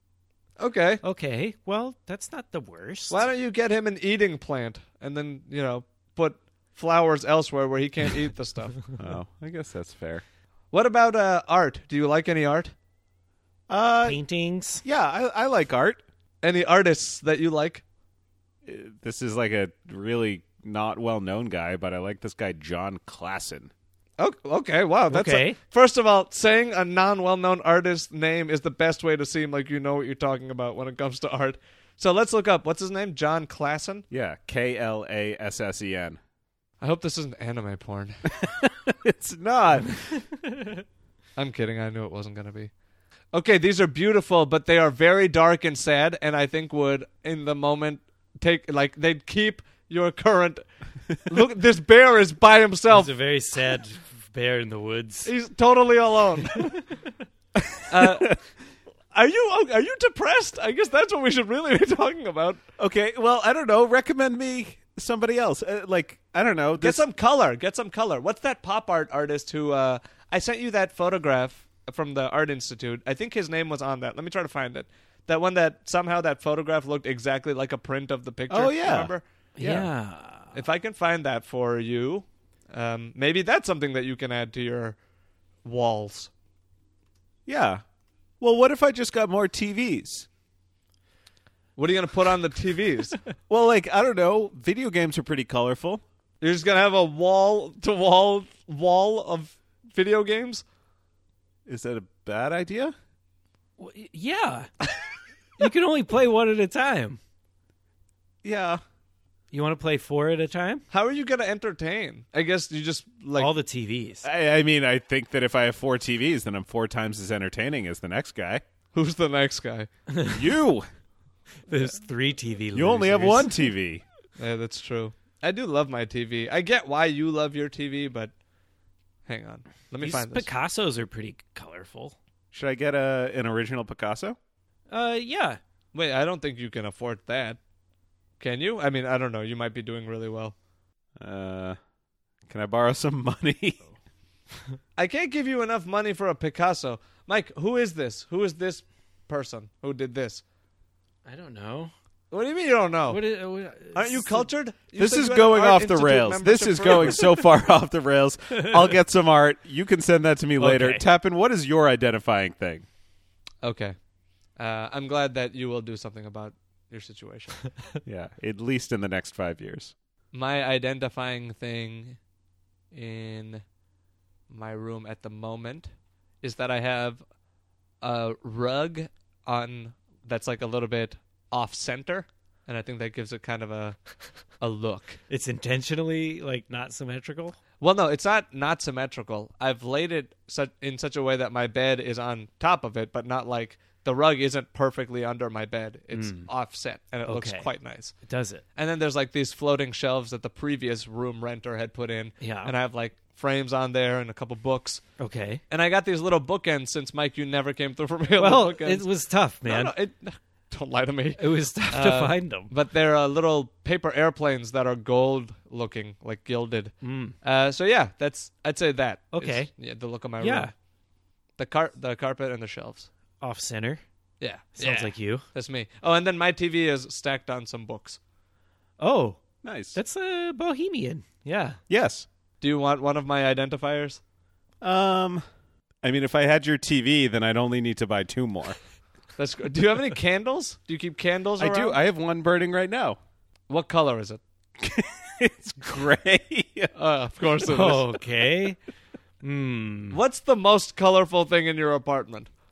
Okay. Okay. Well, that's not the worst. Why don't you get him an eating plant and then, you know, put flowers elsewhere where he can't eat the stuff? Oh, I guess that's fair. What about uh, art? Do you like any art? Uh, Paintings. yeah, I, I like art. Any artists that you like? Uh, This is like a really not well known guy, but I like this guy John Klassen. Oh, okay, wow. That's a- Okay. first of all, saying a non well known artist name is the best way to seem like you know what you're talking about when it comes to art. So let's look up what's his name? John Klassen? Yeah, K L A S S E N. I hope this isn't anime porn. It's not. I'm kidding. I knew it wasn't going to be. Okay, these are beautiful, but they are very dark and sad, and I think would in the moment take like they'd keep your current. Look, this bear is by himself. There's a very sad bear in the woods. He's totally alone. uh, are you are you depressed? I guess that's what we should really be talking about. okay, well, I don't know. Recommend me somebody else. Uh, like I don't know. Get This, some color. Get some color. What's that pop art artist who uh, I sent you that photograph from the Art Institute? I think his name was on that. Let me try to find it. That one that somehow that photograph looked exactly like a print of the picture. Oh, yeah. remember? Yeah. Yeah. If I can find that for you, Um, maybe that's something that you can add to your walls. Yeah. Well, what if I just got more TVs? What are you going to put on the TVs? Well, like I don't know. Video games are pretty colorful. You're just going to have a wall to wall wall of video games? Is that a bad idea? Well, y- yeah. you can only play one at a time. Yeah. You want to play four at a time? How are you going to entertain? I guess you just like All the TVs. I, I mean, I think that if I have four TVs, then I'm four times as entertaining as the next guy. who's the next guy? you. There's three TV. You only have losers. one TV. Yeah, that's true. I do love my TV. I get why you love your TV, but hang on. Let me These find this. Picassos are pretty colorful. Should I get a an original Picasso? Uh, yeah. Wait, I don't think you can afford that. Can you? I mean, I don't know. You might be doing really well. Uh, can I borrow some money? I can't give you enough money for a Picasso. Mike, who is this? Who is this person who did this? I don't know. What do you mean you don't know? What is, uh, what, Oh. Aren't you cultured? You this said is you had an going art off the institute rails. This membership is forever. going so far off the rails. I'll get some art. You can send that to me later. Okay. Tappan, what is your identifying thing? Okay. Uh, I'm glad that you will do something about your situation. Yeah, at least in the next five years. my identifying thing in my room at the moment is that I have a rug on that's like a little bit off center, and I think that gives it kind of a a look. It's intentionally like not symmetrical. Well, no, it's not not symmetrical. I've laid it such, in such a way that my bed is on top of it, but not like the rug isn't perfectly under my bed. It's offset, and it looks Okay. quite nice. Does it? And then there's like these floating shelves that the previous room renter had put in. Yeah. And I have like frames on there and a couple books. Okay. And I got these little bookends since Mike, you never came through for me. on the Well, bookends. it was tough, man. No, no, it, don't lie to me. It was tough to Uh, find them. But there are little paper airplanes that are gold looking, like gilded. Uh, so yeah, that's I'd say that. is, Hmm. Okay. yeah, the look of my Yeah. room. The car, the carpet, and the shelves. Off center. Yeah, Sounds Yeah. like you. that's me. Oh, and then my TV is stacked on some books. Oh, Nice. that's a bohemian. Yeah. yes. Do you want one of my identifiers? Um, I mean, if I had your TV, then I'd only need to buy two more. That's. gr- Do you have any candles? Do you keep candles? I do. around? I have one burning right now. What color is it? It's gray. Uh, of course it is. Okay. Hmm. What's the most colorful thing in your apartment?